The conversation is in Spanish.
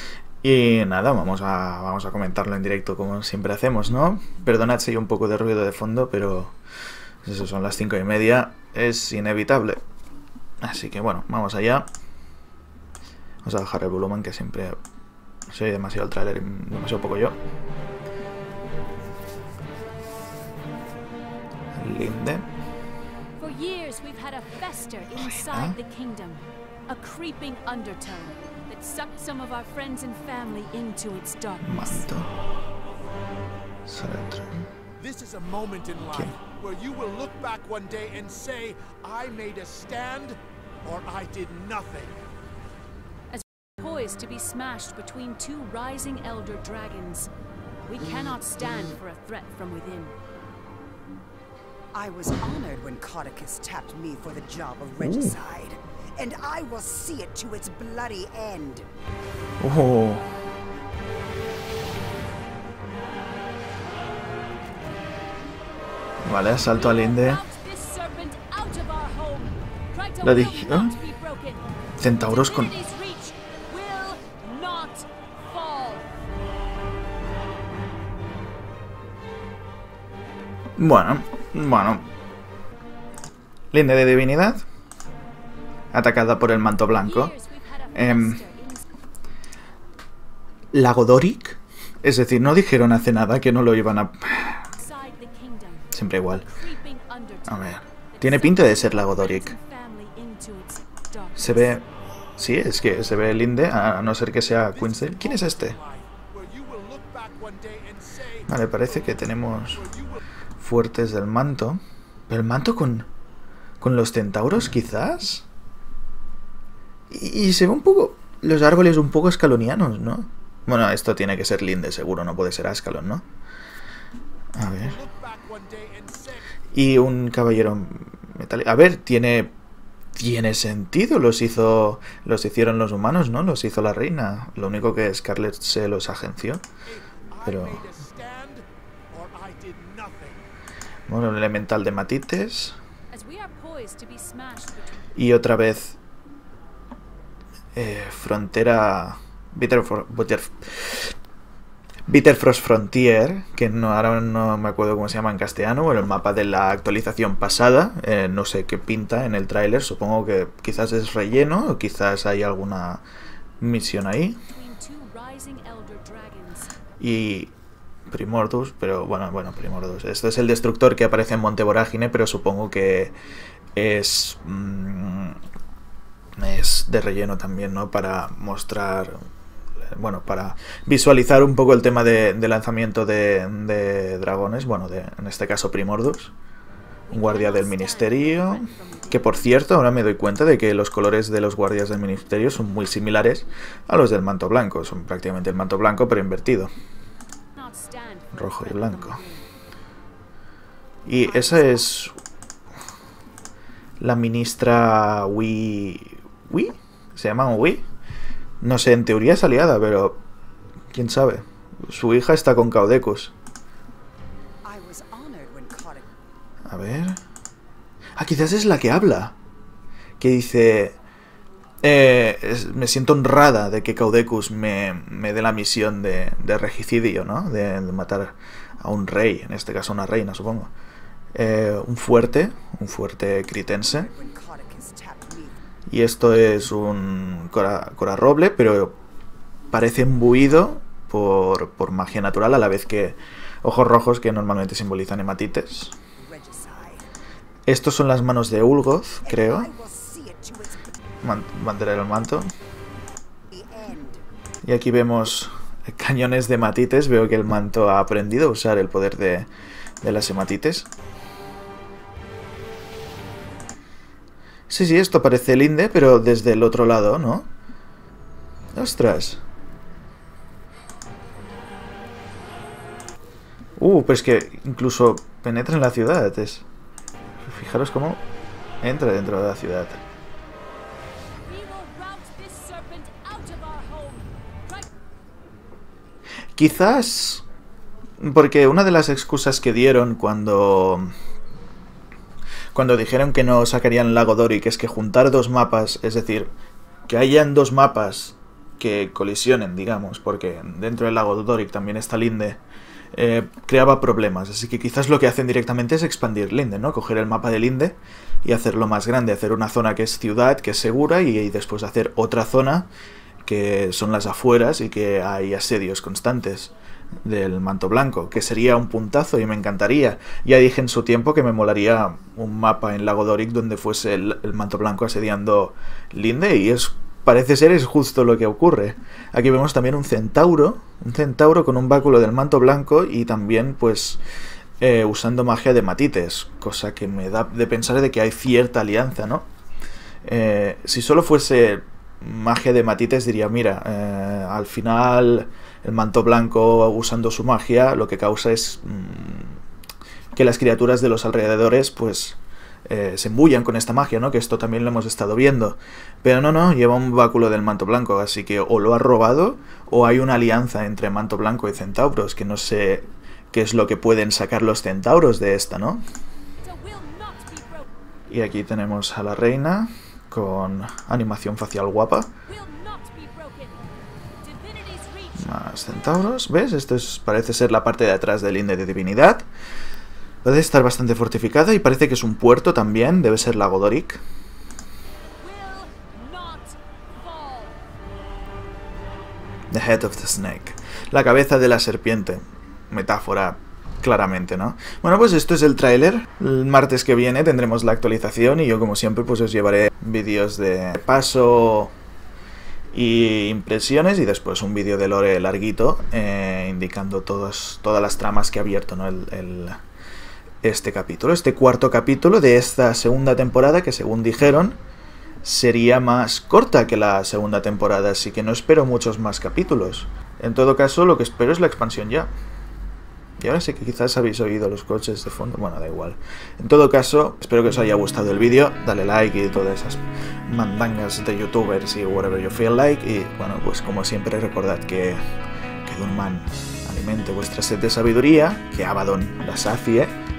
Y nada, vamos a, vamos a comentarlo en directo como siempre hacemos, ¿no? Perdonad si hay un poco de ruido de fondo, pero eso son las cinco y media, es inevitable. Así que bueno, vamos allá. Vamos a bajar el volumen que siempre soy demasiado el tráiler demasiado poco yo. Linde. For years, we've had a fester inside the kingdom, a creeping undertow that sucked some of our friends and family into its darkness. Manto. Saratran. This is a moment in life where you will look back one day and say, I made a stand or I did nothing. As poised to be smashed between two rising elder dragons, we cannot stand for a threat from within. I was honored when Codicus tapped me for the job of regicide. And I will see it to its bloody end. Oh. Vale, asalto al Linde. Rout this serpent out of our home. Krypton La dije- not ¿eh? Centauros con... Divinity's reach will not fall. Bueno, bueno. Linde de divinidad. Atacada por el manto blanco. Em, fester in Lago Doric. Es decir, no dijeron hace nada que no lo iban a... Siempre igual. A ver. Tiene pinta de ser some Lago of our friends Doric. and family into its darkness. Se ve... Sí, es que se ve Linde, a no ser que sea Quinzel. ¿Quién es este? Vale, parece que tenemos fuertes del manto. ¿Pero el manto con... con los centauros, quizás? Y, se ve un poco... los árboles un poco escalonianos, ¿no? Bueno, esto tiene que ser Linde, seguro, no puede ser Ascalon, ¿no? A ver... Y un caballero metálico. A ver, tiene. Tiene sentido. Los hizo. Los hicieron los humanos, ¿no? Los hizo la reina. Lo único que Scarlett se los agenció. Pero. Bueno, el elemental de Matites. Y otra vez. eh, frontera. Bitter- Bitterfrost Frontier, que no, ahora no me acuerdo cómo se llama en castellano, bueno, el mapa de la actualización pasada, eh, no sé qué pinta en el tráiler, supongo que quizás es relleno o quizás hay alguna misión ahí. Y Primordus, pero bueno, bueno, Primordus. Esto es el destructor que aparece en Monte Vorágine, pero supongo que es. mm, es de relleno también, ¿no? Para mostrar. Bueno, para visualizar un poco el tema de, de lanzamiento de, de dragones. Bueno, de, en este caso Primordus. Guardia del ministerio. Que por cierto, ahora me doy cuenta de que los colores de los guardias del ministerio son muy similares a los del manto blanco. Son prácticamente el manto blanco, pero invertido. Rojo y blanco. Y esa es la ministra Wii... ¿Wii? ¿Se llama Wii? No sé, en teoría es aliada, pero... ¿Quién sabe? Su hija está con Caudecus. A ver... Ah, quizás es la que habla. Que dice... eh, me siento honrada de que Caudecus me, me dé la misión de, de regicidio, ¿no? De, de matar a un rey, en este caso una reina, supongo. Eh, un fuerte, un fuerte critense. Y esto es un cora, cora roble, pero parece imbuido por, por magia natural, a la vez que ojos rojos que normalmente simbolizan hematites. Estos son las manos de Ulgoth, creo. Bandera del manto. Y aquí vemos cañones de hematites. Veo que el manto ha aprendido a usar el poder de, de las hematites. Sí, sí, esto parece Linde, pero desde el otro lado, ¿no? ¡Ostras! Uh, pues que incluso penetra en la ciudad. Es... Fijaros cómo entra dentro de la ciudad. Quizás porque una de las excusas que dieron cuando cuando dijeron que no sacarían Lago Doric, es que juntar dos mapas, es decir, que hayan dos mapas que colisionen, digamos, porque dentro del Lago Doric también está Linde, eh, creaba problemas. Así que quizás lo que hacen directamente es expandir Linde, ¿no? Coger el mapa de Linde y hacerlo más grande, hacer una zona que es ciudad, que es segura, y después hacer otra zona que son las afueras y que hay asedios constantes del manto blanco, que sería un puntazo y me encantaría. Ya dije en su tiempo que me molaría un mapa en Lago Doric donde fuese el, manto blanco asediando Linde y es parece ser es justo lo que ocurre. Aquí vemos también un centauro, un centauro con un báculo del manto blanco y también pues eh, usando magia de matites, cosa que me da de pensar de que hay cierta alianza, ¿no? Eh, si solo fuese magia de matites diría, mira, eh, al final el manto blanco usando su magia lo que causa es mm, que las criaturas de los alrededores pues eh, se embullan con esta magia, ¿no? Que esto también lo hemos estado viendo. Pero no, no, lleva un báculo del manto blanco, así que o lo ha robado o hay una alianza entre manto blanco y centauros, que no sé qué es lo que pueden sacar los centauros de esta, ¿no? Y aquí tenemos a la reina con animación facial guapa. Más centauros, ¿ves? Esto es, parece ser la parte de atrás del Inde de Divinidad. Puede estar bastante fortificada y parece que es un puerto también, debe ser Lago Doric. The head of the snake. La cabeza de la serpiente. Metáfora claramente, ¿no? Bueno, pues esto es el tráiler. El martes que viene tendremos la actualización y yo como siempre pues os llevaré vídeos de paso y impresiones y después un vídeo de lore larguito eh, indicando todas, todas las tramas que ha abierto ¿no? el, este capítulo, este cuarto capítulo de esta segunda temporada que según dijeron sería más corta que la segunda temporada, así que no espero muchos más capítulos. En todo caso, lo que espero es la expansión ya. Y ahora sí que quizás habéis oído los coches de fondo, bueno, da igual. En todo caso, espero que os haya gustado el vídeo, dale like y todas esas mandangas de youtubers y whatever you feel like. Y bueno, pues como siempre recordad que, que Dunman alimente vuestra sed de sabiduría, que Abaddon la sacie